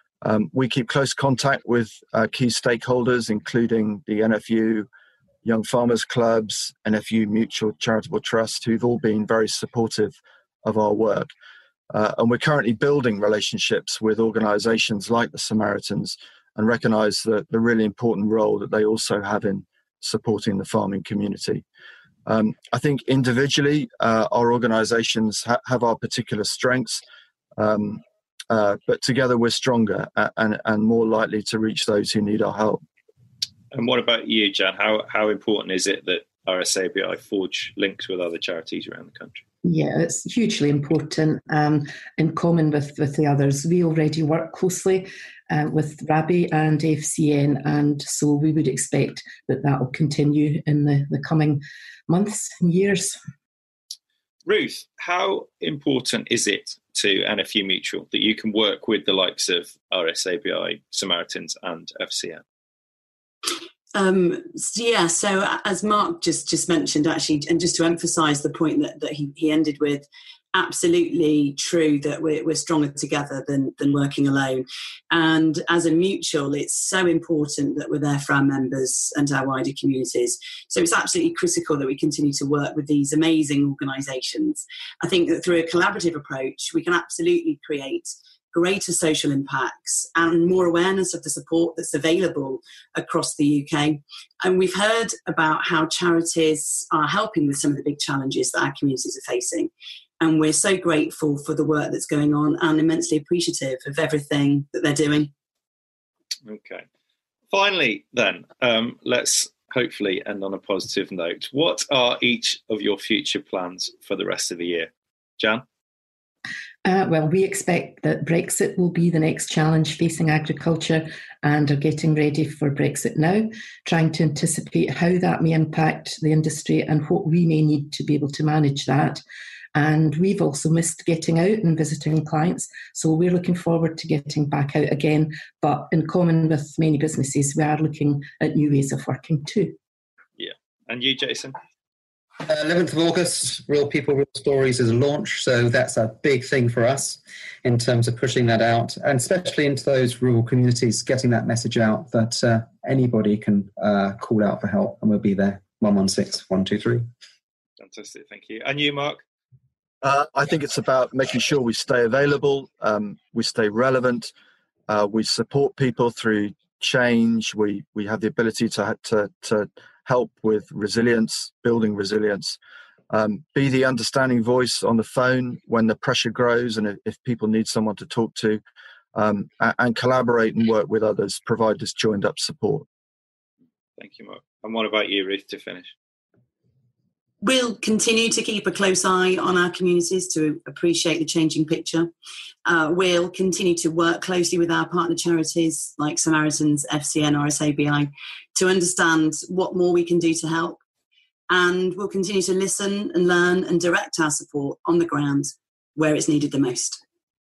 Um, we keep close contact with uh, key stakeholders, including the NFU, Young Farmers Clubs, NFU Mutual Charitable Trust, who've all been very supportive of our work. Uh, and we're currently building relationships with organizations like the Samaritans and recognize the, the really important role that they also have in supporting the farming community. Um, I think individually, uh, our organizations ha- have our particular strengths, um, uh, but together we're stronger and, and more likely to reach those who need our help. And what about you, Jan? How, how important is it that RSABI forge links with other charities around the country? Yeah, it's hugely important. Um, in common with, with the others, we already work closely uh, with RABI and FCN, and so we would expect that that will continue in the, the coming months and years. Ruth, how important is it to NFU Mutual that you can work with the likes of RSABI, Samaritans, and FCN? Um, yeah, so as Mark just just mentioned, actually, and just to emphasise the point that, that he, he ended with, absolutely true that we're, we're stronger together than, than working alone. And as a mutual, it's so important that we're there for our members and our wider communities. So it's absolutely critical that we continue to work with these amazing organisations. I think that through a collaborative approach, we can absolutely create greater social impacts and more awareness of the support that's available across the UK. And we've heard about how charities are helping with some of the big challenges that our communities are facing. And we're so grateful for the work that's going on and immensely appreciative of everything that they're doing. Okay. Finally, then, um, let's hopefully end on a positive note. What are each of your future plans for the rest of the year? Jan? Uh, well, we expect that Brexit will be the next challenge facing agriculture and are getting ready for Brexit now, trying to anticipate how that may impact the industry and what we may need to be able to manage that. And we've also missed getting out and visiting clients. So we're looking forward to getting back out again. But in common with many businesses, we are looking at new ways of working too. Yeah. And you, Jason? Uh, 11th of August, Real People, Real Stories is a launch. So that's a big thing for us in terms of pushing that out, and especially into those rural communities, getting that message out that uh, anybody can uh, call out for help, and we'll be there 116 123. Fantastic. Thank you. And you, Mark? Uh, I think it's about making sure we stay available, um, we stay relevant, uh, we support people through change. We we have the ability to to to help with resilience, building resilience. Um, be the understanding voice on the phone when the pressure grows and if, if people need someone to talk to, um, and, and, collaborate and work with others, provide this joined up support. Thank you, Mark. And what about you, Ruth, to finish? We'll continue to keep a close eye on our communities to appreciate the changing picture. Uh, we'll continue to work closely with our partner charities like Samaritans, FCN, RSABI to understand what more we can do to help. And we'll continue to listen and learn and direct our support on the ground where it's needed the most.